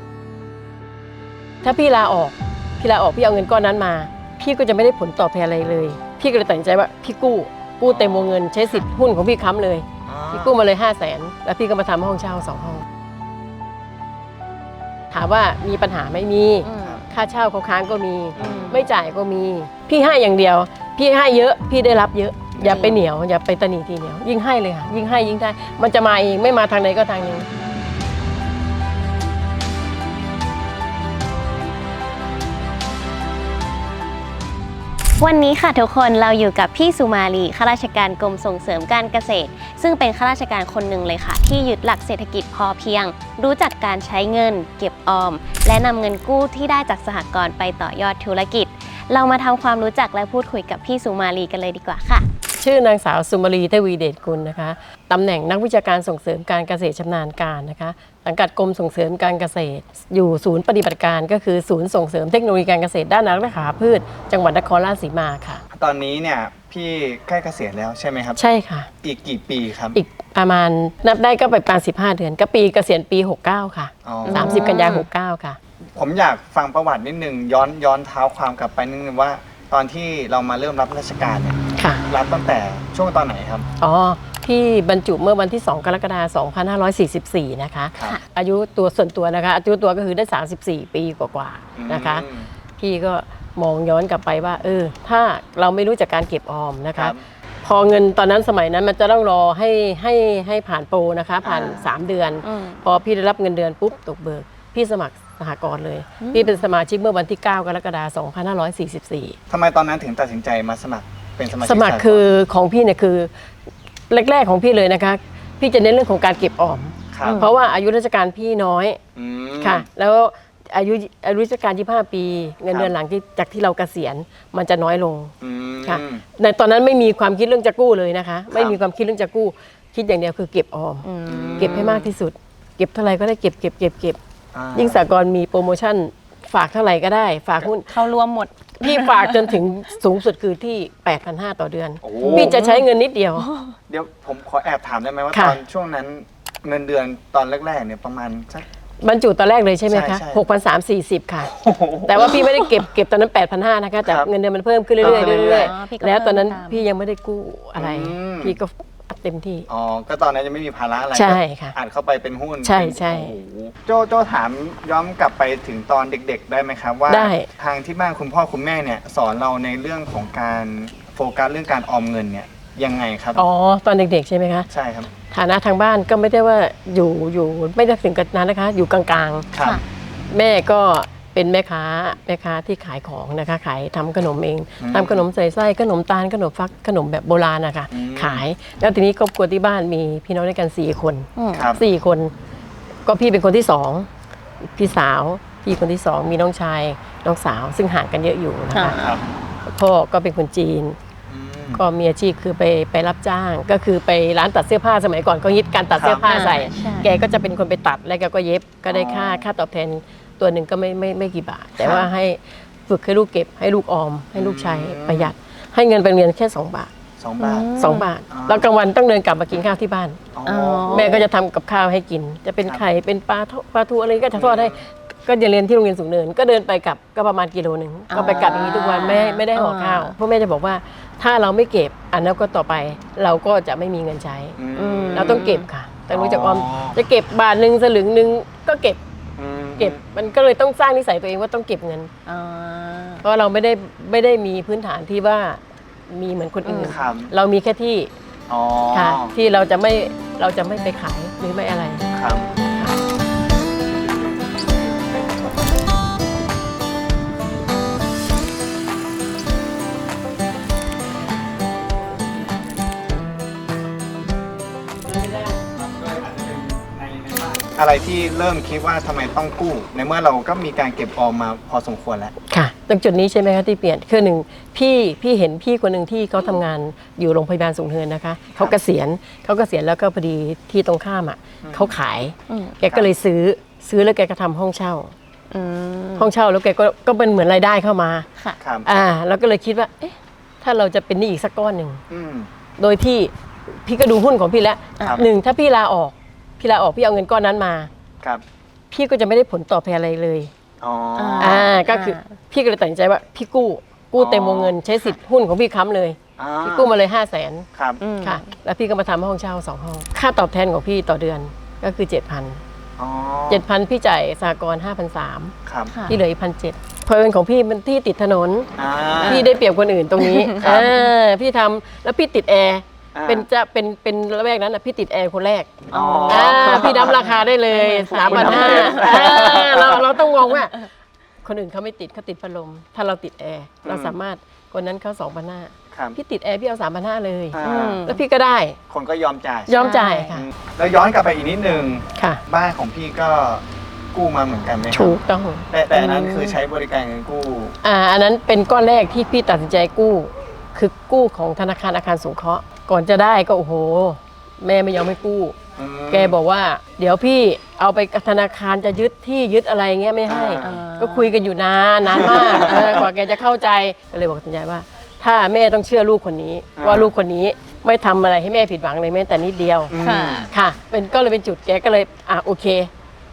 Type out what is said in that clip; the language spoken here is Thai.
ถ้าพี่ลาออก พี่ลาออกพี่เอาเงินก้อนนั้นมา พี่ก็จะไม่ได้ผลตอบแทนอะไรเลย พี่ก็เลยตัดสินใจว่าพี่กู้กู้เต็มวงเงินใช้สิทธิ์หุ้นของพี่ค้ำเลยพี่กู้มาเลยห้าแสนแล้วพี่ก็มาทำห้องเช่าสองห้อง ถามว่ามีปัญหาไหม่มีอืมค่าเช่าเขาค้างก็มีอืมไม่จ่ายก็มี พี่ให้อย่างเดียว พี่ให้เยอะ พี่ได้รับเยอะ อย่าไปเหนียวอย่าไปตะหนีทีเหนียว ยิ่งให้เลยค่ะยิ่งให้ยิ่งได้ มันจะมาเองไม่มาทางใดก็ทางหนึงวันนี้ค่ะทุกคนเราอยู่กับพี่สุมาลีข้าราชการกรมส่งเสริมการเกษตร ซึ่งเป็นข้าราชการคนหนึ่งเลยค่ะ ที่ยึดหลักเศรษฐกิจพอเพียง รู้จักการใช้เงิน เก็บออม และนำเงินกู้ที่ได้จากสหกรณ์ไปต่อยอดธุรกิจ เรามาทำความรู้จักและพูดคุยกับพี่สุมาลีกันเลยดีกว่าค่ะ ชื่อนางสาวสุมารีเทวีเดชกุลนะคะตำแหน่งนักวิชาการส่งเสริมการเกษตรชำนาญการนะคะสังกัดกรมส่งเสริมการเกษตร อยู่ศูนย์ปฏิบัติการก็คือศูนย์ส่งเสริมเทคโนโลยีการเกษตรด้านอาหารพืช จังหวัดนครราชสีมาค่ะ ตอนนี้เนี่ยพี่ใกล้เกษียณแล้วใช่ไหมครับ ใช่ค่ะ อีกกี่ปีครับ อีกประมาณนับได้ก็ไปประมาณ15 เดือน ก็ปีเกษียณปี 69 ค่ะ อ๋อ 30 กันยา69 ค่ะ ผมอยากฟังประวัตินิดนึงย้อนย้อนเท้าความกลับไปนิดนึงว่า ตอนที่เรามาเริ่มรับราชการเนี่ย ค่ะ รับตั้งแต่ช่วงตอนไหนครับ อ๋อ พี่บรรจุเมื่อวันที่ 2 กรกฎาคม2544 นะคะ ครับ อายุตัวส่วนตัวนะคะ อายุตัวก็คือได้ 34 ปีกว่าๆนะคะ อืม พี่ก็มองย้อนกลับไปว่า เออ ถ้าเราไม่รู้จักการเก็บออมนะครัคะ บพอเงินตอนนั้นสมัยนั้นมันจะต้องรอให้ให้ให้ผ่านโปรนะคะ ผ่าน อ่า 3 เดือน อืม พอพี่ได้รับเงินเดือนปุ๊บตกเบิก พี่สมัครสหกรณ์เลย อืม พี่เป็นสมาชิกเมื่อวันที่ 9 กรกฎาคม2544 ทำไมตอนนั้นถึงตัดสินใจมาสมัคร เป็นสมาชิกสมัครสากลคือของพี่เนี่ยคือแรกๆของพี่เลยนะคะ พี่จะเน้นเรื่องของการเก็บออม ครับเพราะว่าอายุราชการพี่น้อยอืม ค่ะ แล้วอายุอายุราชการ25ปี เงินครับเดือนหลังที่จากที่เราเกษียณมันจะน้อยลง อืม ค่ะ ในตอนนั้นไม่มีความคิดเรื่องจะกู้เลยนะคะ ไม่มีความคิดเรื่องจะกู้ คิดอย่างเดียวคือเก็บออม อืม เก็บให้มากที่สุด เก็บเท่าไหร่ก็ได้เก็บเก็บเก็บเก็บ อ่ายิ่งสากลมีโปรโมชั่นฝากเท่าไหร่ก็ได้ ฝากหุ้น เข้ารวมหมด พี่ฝากจนถึงสูงสุดคือที่ 8,500 ต่อเดือน โอ้พี่จะใช้เงินนิดเดียว เดี๋ยวผมขอแอบถามได้ไหมว่าค่ะ ตอนช่วงนั้นเงินเดือนตอนแรกๆเนี่ยประมาณสัก บรรจุตอนแรกเลยใช่ไหมคะใช่หกพันสามสี่สิบค่ะแต่ว่าพี่ไม่ได้เก็บเก็บตอนนั้นแปดพันห้านะคะแต่ครับเงินเดือนมันเพิ่มขึ้นเรื่อยๆเพิ่มขึ้นเรื่เรื่ออยยอ๋อพี่ก็ๆแล้วตอนนั้นเพิ่มตาม พี่ยังไม่ได้กู้อะไร อืม พี่ก็อัด เต็มที่ อ๋อ ก็ตอนนั้นยังไม่มีภาระอะไรใช่ค่ะอ่านเข้าไปเป็นหุ้นใช่ใช่โอ้โหโจโจถามย้อนกลับไปถึงตอนเด็ก ๆ ได้ไหมครับว่า ได้ ทางที่บ้านคุณพ่อคุณแม่เนี่ยสอนเราในเรื่องของการโฟกัสเรื่องการออมเงินเนี่ยยังไงครับ อ๋อตอนเด็กๆใช่ไหมคะ ใช่ครับ ฐานะทางบ้านก็ไม่ได้ว่าอยู่อยู่ไม่ได้ถึงกับนั้นนะคะ อยู่กลางครับค่ะๆแม่ก็ เป็นแม่ค้าแม่ค้าที่ขายของนะคะขายทำขนมเองอืมทำขนมใส่ไส้ขนมตาลขนมฟักขนมแบบโบราณนะคะอืม ขาย แล้วทีนี้ครอบครัวที่บ้านมีพี่น้องด้วยกันสี่คนอืมครับ สี่คน ก็พี่เป็นคนที่สองพี่สาวพี่คนที่สองมีน้องชายน้องสาว ซึ่งห่างกันเยอะอยู่นะคะครับพ่อก็เป็นคนจีน อืม ก็มีอาชีพคือไปไปรับจ้าง ก็คือไปร้านตัดเสื้อผ้าสมัยก่อนก็ฮิตการตัดเสื้อผ้าครับใส่ ใช่ แกก็จะเป็นคนไปตัดแล้วแกก็เย็บก็ได้ค่าอ๋อค่าตอบแทน ตัวหนึ่งก็ไม่ไม่ไม่กี่บาท แต่ครับว่าให้ฝึกให้ลูกเก็บให้ลูกออม ให้ลูกใช้อืมประหยัด ให้เงินไปโรงเรียนแค่สองบาทสองบาทอืมสองบาทอ๋อแล้วกลางวันต้องเดินกลับมากินข้าวที่บ้านอ๋ออ๋อแม่ก็จะทำกับข้าวให้กิน จะเป็นครับไข่เป็นปลาทอดปลาทูอะไรก็จะทอดให้ก็จะเรียนที่โรงเรียนสูงเนิน ก็เดินไปกลับก็ประมาณกิโลหนึ่งอ๋อก็ไปกลับอย่างนี้ทุกวันไม่ไม่ได้ห่อข้าวอ่าเพราะแม่จะบอกว่าถ้าเราไม่เก็บอนาคตต่อไป เราก็จะไม่มีเงินใช้อืมเราต้องเก็บค่ะต้องรู้จักออมอ๋อจะเก็บบาทหนึ่งสลึงหนึ่งก็เก็บอืม เก็บมันก็เลยต้องสร้างนิสัยตัวเองว่าต้องเก็บเงิน อ่า เพราะเราไม่ได้ไม่ได้มีพื้นฐานที่ว่ามีเหมือนคนอื่น ครับ เรามีแค่ที่อ๋อค่ะที่เราจะไม่เราจะไม่ไปขายหรือไม่อะไร ครับ อะไรที่เริ่มคิดว่าทำไมต้องกู้ ในเมื่อเราก็มีการเก็บออมมาพอสมควรแล้ว ค่ะตรงจุดนี้ใช่ไหมคะที่เปลี่ยนคือหนึ่งพี่พี่เห็นพี่คนหนึ่งที่เขาทำงานอยู่โรงพยาบาลสูงเนินนะคะเขาเกษียณเขาเกษียณแล้วก็พอดีที่ตรงข้ามอะเขาขายอืม แกก็เลยซื้อซื้อแล้วแกก็ทำห้องเช่า อืมห้องเช่าแล้วแกก็ก็เป็นเหมือนรายได้เข้ามา ค่ะ ครับอ่าแล้วก็เลยคิดว่า เอ๊ะ ถ้าเราจะเป็นหนี้อีกสักก้อนหนึ่ง อืม โดยที่พี่ก็ดูหุ้นของพี่แล้วครับ หนึ่งถ้าพี่ลาออก พี่ลาออกพี่เอาเงินก้อนนั้นมา ครับพี่ก็จะไม่ได้ผลตอบแทนอะไรเลยอ๋ออ่าอ่าก็คือพี่ก็เลยตัดสินใจว่าพี่กู้กู้เต็มวงเงินใช้สิทธิ์หุ้นของพี่ค้ำเลยอ่าพี่กู้มาเลย5 0 0แสนครับ อืมค่ะ แล้วพี่ก็มาทำห้องเช่าสองห้อง ค่าตอบแทนของพี่ต่อเดือนก็คือ 7,000 อ๋อ7,000 พี่จ่ายสากล5,300ครับค่ะ ที่เหลืออีกพันเจ็ดเพลินของพี่มันที่ติดถนน อ่า พี่ได้เปรียบคนอื่นตรงนี้ครับ เออพี่ทำแล้วพี่ติดแอร์ อ่าเป็นจะเป็นเป็นระแวกนั้นนะพี่ติดแอร์คนแรกอ๋ออ่าพี่ดับราคาได้เลยสามพันห้าเราเราต้องมองว่า คนอื่นเขาไม่ติดเขาติดพัดลม ถ้าเราติดแอร์เราสามารถคนนั้นเขาสองพันห้าครับพี่ติดแอร์พี่เอาสามพันห้าเลย อ่าอืม แล้วพี่ก็ได้คนก็ยอมจ่ายยอมจ่ายค่ะ อืมแล้วย้อนกลับไปอีกนิดนึง ค่ะบ้านของพี่ก็กู้มาเหมือนกันไหมครับถูกต้อง แต่แต่อันนั้นคือใช้บริการเงินกู้ อ่าอันนั้นเป็นก้อนแรกที่พี่ตัดสินใจกู้ คือกู้ของธนาคารอาคารสงเคราะห์ ก่อนจะได้ก็โอ้โห แม่ไม่ยอมให้กู้อืมแกบอกว่า เดี๋ยวพี่เอาไปธนาคารจะยึดที่ยึดอะไรเงี้ยไม่ให้ อ่า ก็คุยกันอยู่นานนานมากเออกว่าแกจะเข้าใจก็เลยบอกตัดสินใจว่า ถ้าแม่ต้องเชื่อลูกคนนี้ว่าลูกคนนี้ไม่ทำอะไรให้แม่ผิดหวังเลยแม้แต่นิดเดียวอืมค่ะ ค่ะ เป็นก็เลยเป็นจุดแกก็เลยอะโอเค